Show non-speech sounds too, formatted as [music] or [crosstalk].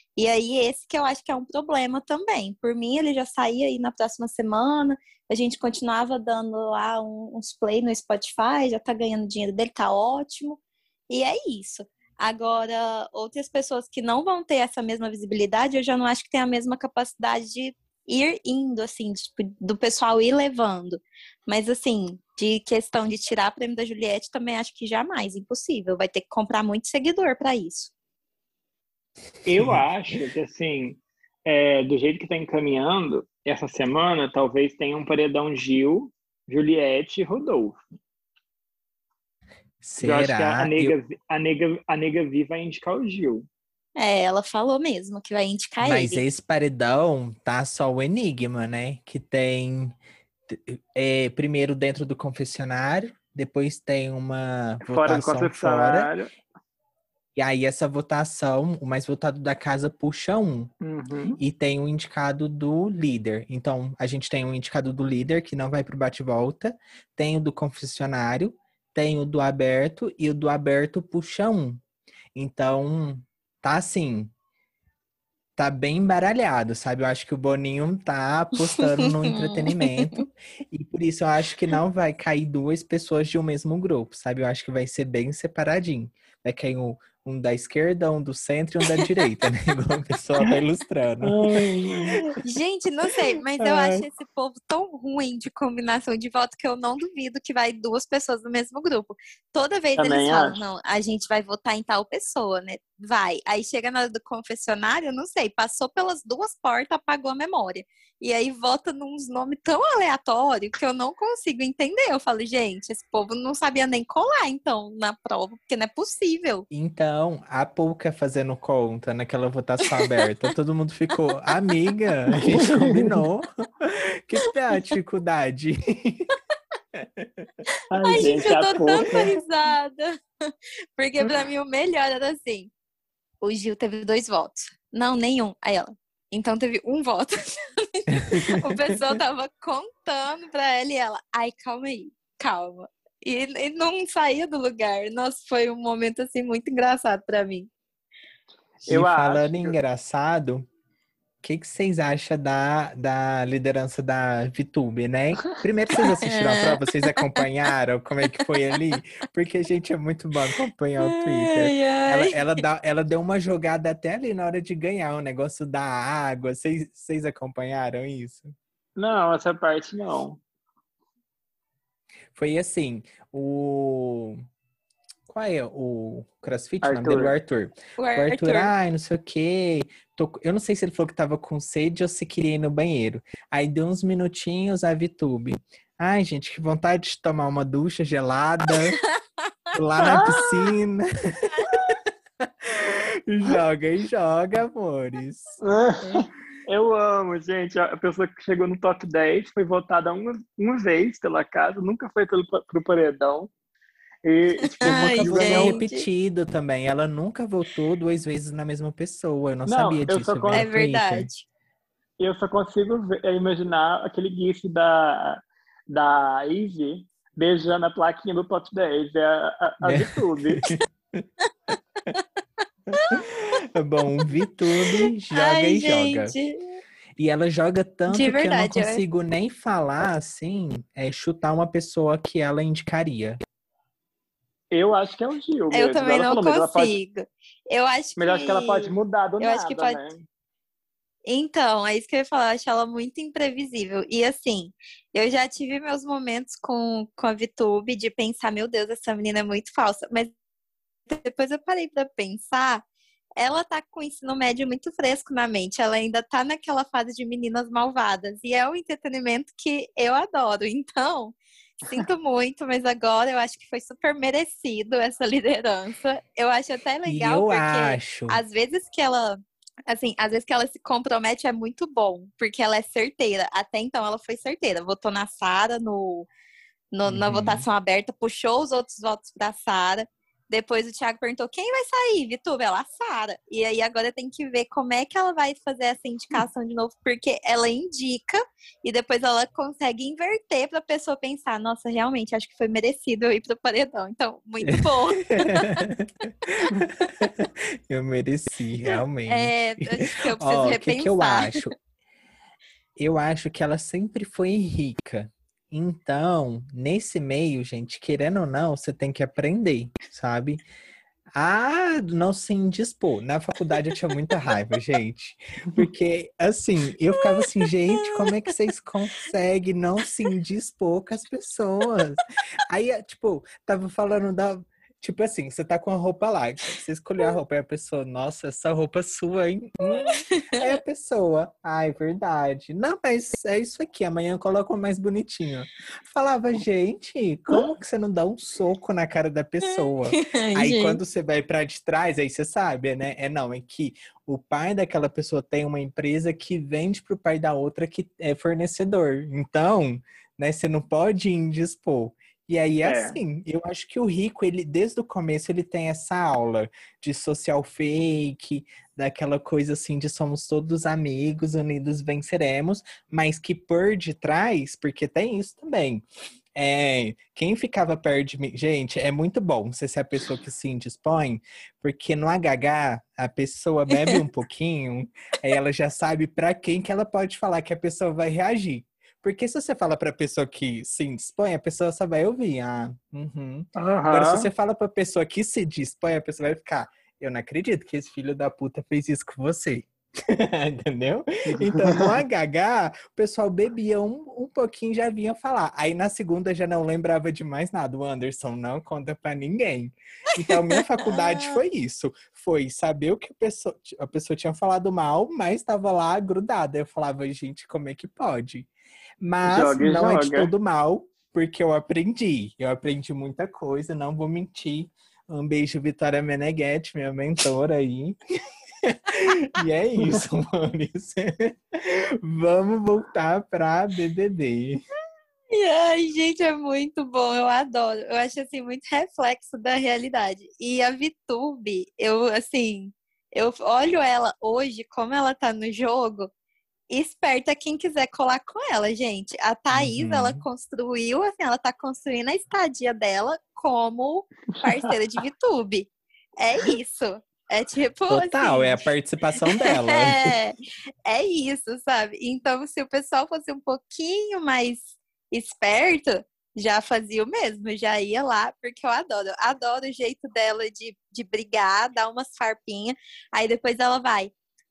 E aí, esse que eu acho que é um problema também. Por mim, ele já saía aí na próxima semana, a gente continuava dando lá uns play no Spotify, já tá ganhando dinheiro dele, tá ótimo. E é isso. Agora, outras pessoas que não vão ter essa mesma visibilidade, eu já não acho que tem a mesma capacidade de ir indo, assim, tipo, do pessoal ir levando. Mas, assim, de questão de tirar prêmio da Juliette, também acho que jamais, impossível. Vai ter que comprar muito seguidor para isso. Eu acho que, assim, é, do jeito que tá encaminhando, essa semana talvez tenha um paredão Gil, Juliette e Rodolfo. Eu acho que a, Será? a, Eu- nega, a, nega, a nega Vi vai indicar o Gil. É, ela falou mesmo que vai indicar Mas ele. esse paredão tá só o enigma, né? Que tem é, primeiro dentro do confessionário, depois tem uma Fora do votação fora, confessionário. e aí essa votação, o mais votado da casa puxa um. Uhum. E tem o indicado do líder. Então, a gente tem o indicado do líder, que não vai pro bate-volta, tem o do confessionário, tem o do aberto, e o do aberto puxa um. Então, tá assim. Tá bem embaralhado, sabe? Eu acho que o Boninho tá apostando no [laughs] entretenimento. E por isso eu acho que não vai cair duas pessoas de um mesmo grupo, sabe? Eu acho que vai ser bem separadinho. Vai cair um, um da esquerda, um do centro e um da direita, né? [laughs] Igual o pessoal tá ilustrando. Gente, não sei, mas eu Ai. acho esse povo tão ruim de combinação de voto que eu não duvido que vai duas pessoas do mesmo grupo. Toda vez Também eles falam, acho. não, a gente vai votar em tal pessoa, né? Vai. Aí chega na hora do confessionário, eu não sei, passou pelas duas portas, apagou a memória. E aí vota nos nomes tão aleatórios que eu não consigo entender. Eu falo, gente, esse povo não sabia nem colar, então, na prova, porque não é possível. Então, a Pouca fazendo conta naquela votação aberta, todo mundo ficou, amiga, a gente combinou. O [laughs] que, que tem a dificuldade? Ai, Ai, gente, eu pouca. tanta risada. [laughs] Porque pra mim o melhor era assim. O Gil teve dois votos. Não, nenhum. Aí ela. Então teve um voto. [laughs] o pessoal tava contando pra ela e ela. Ai, calma aí, calma. E, e não saía do lugar. Nossa, foi um momento assim muito engraçado pra mim. Eu e falando acho engraçado, que, que vocês acham da, da liderança da VTube, né? Primeiro vocês assistiram a prova, vocês acompanharam como é que foi ali? [laughs] Porque, gente, é muito bom acompanhar o Twitter. Ai, Ela, ai. ela, dá, ela deu uma jogada até ali na hora de ganhar o negócio da água. Vocês, vocês acompanharam isso? Não, essa parte não. Foi assim, o... Qual é o crossfit? O nome dele? O Arthur. O O Arthur, Arthur. ai, não sei o quê. Tô Eu não sei se ele falou que tava com sede ou se queria ir no banheiro. Aí deu uns minutinhos a Vitube. Ai, gente, que vontade de tomar uma ducha gelada [laughs] lá na piscina. [laughs] joga e joga, amores. [laughs] Eu amo, gente. A pessoa que chegou no top 10 foi votada uma, uma vez pela casa, nunca foi pelo, pro paredão. E, [laughs] tipo, Ai, gente. repetido também. Ela nunca votou duas vezes na mesma pessoa. Eu não, Não, sabia eu disso. con- É verdade. eu só consigo ver- é, imaginar aquele gif da, da Ivy beijando a plaquinha do top 10. É a, a, a É. VTube. [laughs] Bom, vi tudo, joga Ai, e joga. gente. E ela joga tanto De que eu não verdade, eu- consigo nem falar assim, é chutar uma pessoa que ela indicaria. Eu acho que é o Gil. Eu mesmo. também Ela não falou, ela pode- consigo. Eu acho que. Mas eu acho que ela pode mudar do eu nada, acho que pode- né? Então, é isso que eu ia falar, eu acho ela muito imprevisível. E assim, eu já tive meus momentos com, com a VTube de pensar, meu Deus, essa menina é muito falsa. Mas depois eu parei pra pensar, ela tá com o ensino médio muito fresco na mente, ela ainda tá naquela fase de meninas malvadas. E é um entretenimento que eu adoro. Então, sinto muito, mas agora eu acho que foi super merecido essa liderança. Eu acho até legal, eu porque acho. às vezes que ela assim, às vezes que ela se compromete é muito bom, porque ela é certeira. Até então ela foi certeira, votou na Sara no, no- na Uhum. votação aberta, puxou os outros votos para Sara. Depois o Thiago perguntou: "Quem vai sair, Vitube?" Ela, a Sara. E aí agora tem que ver como é que ela vai fazer essa indicação de novo, porque ela indica e depois ela consegue inverter para a pessoa pensar: "Nossa, realmente acho que foi merecido eu ir pro paredão". Então, muito [laughs] bom. [laughs] eu mereci, realmente. É, acho que eu [laughs] preciso Ó, o repensar. que, que eu acho? Eu acho que ela sempre foi rica. Então, nesse meio, gente, querendo ou não, você tem que aprender, sabe? A não se indispor. Na faculdade eu tinha muita raiva, [laughs] gente. Porque, assim, eu ficava assim, gente, como é que vocês conseguem não se indispor com as pessoas? Aí, tipo, tava falando da. Tipo assim, você tá com a roupa lá, você escolheu a roupa, e a pessoa, nossa, essa roupa é sua, hein? Hum, é a pessoa. Ai, verdade. Não, mas é isso aqui, amanhã eu coloco mais bonitinho. Falava, gente, como que você não dá um soco na cara da pessoa? [laughs] Aí Gente. quando você vai pra de trás, aí você sabe, né? É não, é que o pai daquela pessoa tem uma empresa que vende pro pai da outra que é fornecedor. Então, né, você não pode indispor. E aí, É. assim, eu acho que o rico, ele, desde o começo, ele tem essa aula de social fake, daquela coisa assim de somos todos amigos, unidos venceremos, mas que por detrás, porque tem isso também. É, quem ficava perto de mim, gente, é muito bom você ser a pessoa que se indispõe, porque no HH a pessoa bebe um [laughs] pouquinho, aí ela já sabe para quem que ela pode falar que a pessoa vai reagir. Porque se você fala pra pessoa que se indispõe, a pessoa só vai ouvir. Ah, uhum. Agora, se você fala pra pessoa que se dispõe, a pessoa vai ficar. Eu não acredito que esse filho da puta fez isso com você. [laughs] Entendeu? Então, no HH, o pessoal bebia um, um pouquinho e já vinha falar. Aí na segunda já não lembrava de mais nada. O Anderson não conta pra ninguém. Então, minha faculdade [laughs] foi isso. Foi saber o que a pessoa, a pessoa tinha falado mal, mas estava lá grudada. Eu falava, gente, como é que pode? Mas Joga não é de todo mal, porque eu aprendi. Eu aprendi muita coisa, não vou mentir. Um beijo, Vitória Meneghetti, minha mentora aí. [laughs] e é isso, [laughs] Maurício. Vamos voltar para BBB. Ai, gente, é muito bom, eu adoro. Eu acho assim muito reflexo da realidade. E a Vitube, eu assim, eu olho ela hoje como ela tá no jogo, esperta quem quiser colar com ela, gente. A Thaís, Uhum. ela construiu, assim, ela tá construindo a estadia dela como parceira de Vitube. É isso. É tipo Total, assim, é a participação dela. [laughs] é, é isso, sabe? Então, se o pessoal fosse um pouquinho mais esperto, já fazia o mesmo, já ia lá, porque eu adoro. Adoro o jeito dela de, de brigar, dar umas farpinhas, aí depois ela vai.